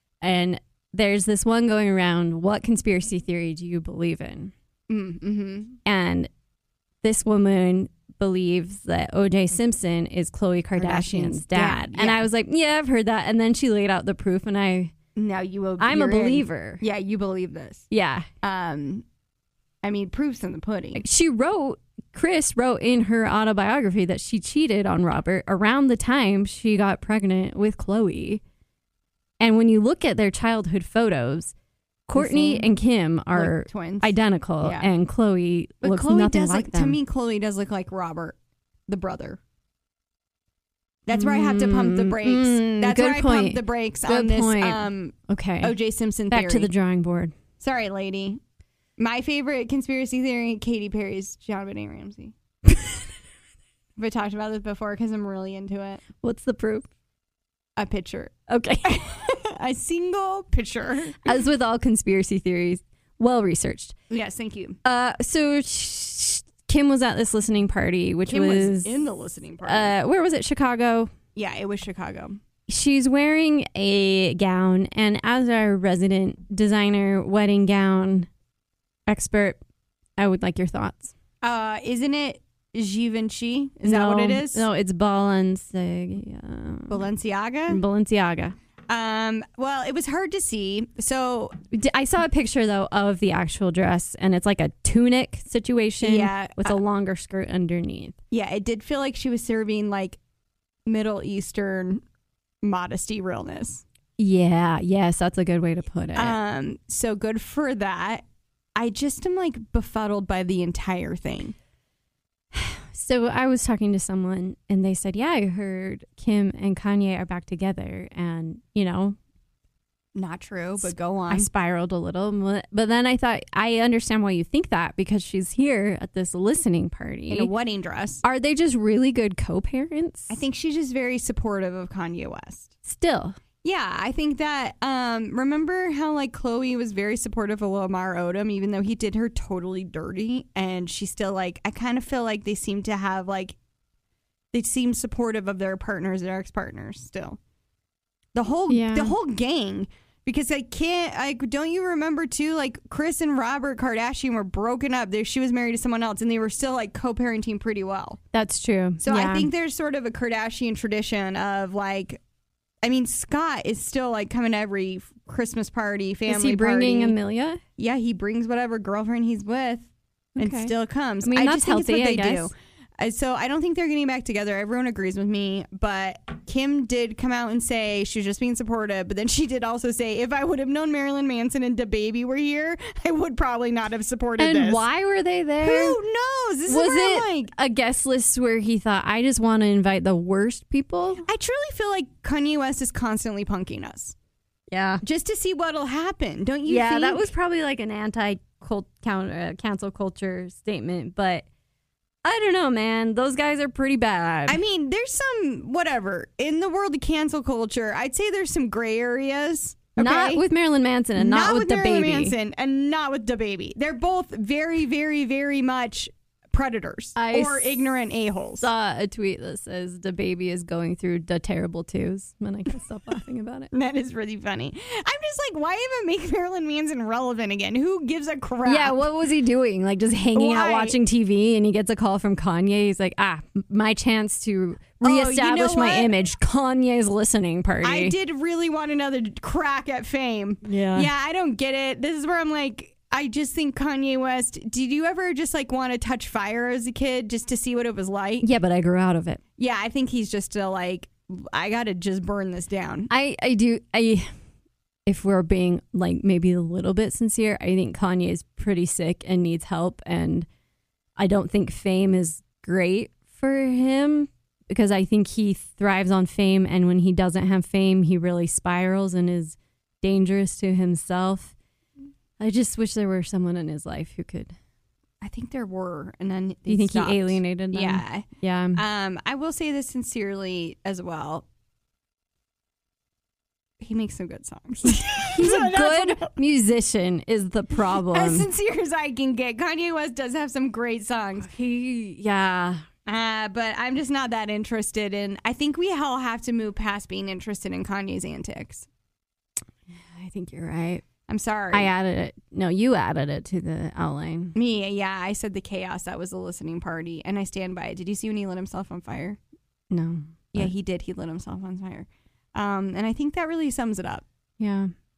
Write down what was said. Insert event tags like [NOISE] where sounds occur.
And there's this one going around what conspiracy theory do you believe in? Mm-hmm. And this woman believes that OJ Simpson is Khloe Kardashian's Kardashian's dad. dad, And yeah. I was like, yeah, I've heard that. And then she laid out the proof, and I, Now you will. I'm a you're in. believer. Yeah, you believe this. Yeah. Um, I mean, proof's in the pudding. She wrote, Chris wrote in her autobiography that she cheated on Robert around the time she got pregnant with Chloe. And when you look at their childhood photos, Courtney same. and Kim are Like twins. identical, Yeah. and Chloe but looks Chloe nothing does like look, them. to me. Chloe does look like Robert, the brother. That's where I have to pump the Mm, brakes. mm, That's good where I point. pump the brakes Good on this point. um, okay, OJ Simpson back to theory. the drawing board. Sorry, lady. My favorite conspiracy theory: Katy Perry's John Benet [LAUGHS] Ramsey. Have I talked about this before? Because I'm really into it. What's the proof? A picture, Okay, [LAUGHS] a single picture. as with all conspiracy theories, well researched. Yes, thank you. Uh, so sh- Kim was at this listening party, which Kim was, in the listening party. uh, where was it? Chicago. yeah, it was Chicago. She's wearing a gown, and as our resident designer wedding gown expert, I would like your thoughts. Uh, isn't it Givenchy? Is that what it No, is? No, it's Balenciaga. Balenciaga. Balenciaga. Um, well, it was hard to see. So D- I saw a picture though of the actual dress, and it's like a tunic situation yeah, uh, with a longer skirt underneath. yeah, it did feel like she was serving like Middle Eastern modesty realness. Yeah, yes, that's a good way to put it. Um, so good for that. I just am like befuddled by the entire thing. so I was talking to someone, and they said, "Yeah, I heard Kim and Kanye are back together," and you know, Not true, but go on. I spiraled a little, but- but then I thought I understand why you think that because she's here at this listening in a party. wedding dress. Are they just really good co-parents? I think she's just very supportive of Kanye West. still. Yeah, I think that um remember how like Chloe was very supportive of Lamar Odom even though he did her totally dirty and she still like I kind of feel like they seem to have like they seem supportive of their partners, their ex-partners still. The whole Yeah. the whole gang because I can't like don't you remember too like Chris and Robert Kardashian were broken up. They, she was married to someone else and they were still like co-parenting pretty well. That's true. So Yeah. I think there's sort of a Kardashian tradition of like, I mean, Scott is still like coming to every Christmas party, family is he bringing party. Amelia? yeah, he brings whatever girlfriend he's with and still comes. I mean, that's just think healthy, it's what I they guess. do. Uh, So I don't think they're getting back together. Everyone agrees with me, but Kim did come out and say she was just being supportive. But then she did also say, if I would have known Marilyn Manson and DaBaby were here, I would probably not have supported And this. why were they Who there? knows? This was is where I'm it like, a guest list where he thought I just want to invite the worst people? I truly feel like Kanye West is constantly punking us Yeah, just to see what'll happen. Don't you? yeah, think? that was probably like an anti counter cancel culture statement, but I don't know, man. Those guys are pretty bad. I mean, there's some whatever in the world of cancel culture. I'd say there's some gray areas. Okay? Not with Marilyn Manson and not, with, the Marilyn baby. Manson and not with the baby. They're both very, very, very much predators I or ignorant a holes. Saw a tweet that says the baby is going through the terrible twos, and I can't stop laughing [LAUGHS] about it. [LAUGHS] That is really funny. I'm just like, why even make [LAUGHS] Marilyn Manson relevant again? Who gives a crap? Yeah, what was he doing? Like just hanging out Why? watching TV, and he gets a call from Kanye. He's like, ah, my chance to reestablish Oh, know my what? image. Kanye's listening party. I did really want another crack at fame. Uh. Yeah. Yeah, I don't get it. This is where I'm like, I just think Kanye West. Did you ever just like want to touch fire as a kid just to see what it was like? Yeah, but I grew out of it. Yeah, I think he's just still like, I gotta just burn this down. I, I do. I, if we're being like maybe a little bit sincere, I think Kanye is pretty sick and needs help. And I don't think fame is great for him because I think he thrives on fame. And when he doesn't have fame, he really spirals and is dangerous to himself. I just wish there were someone in his life who could. I think there were, and then Do you they think stopped. he alienated them? Yeah. Yeah. Um, I will say this sincerely as well. He makes some good songs. [LAUGHS] He's So a [LAUGHS] that's good musician, is the problem. [LAUGHS] As sincere as I can get, Kanye West does have some great songs. he, yeah. Uh, but I'm just not that interested in. I think we all have to move past being interested in Kanye's antics. I think you're right. I'm sorry. I added it. No, you added it to the outline. Me, yeah, I said the chaos that was the listening party, and I stand by it. Did you see when he lit himself on fire? No. Yeah, Right. he did. He lit himself on fire. Um, and I think that really sums it up. Yeah.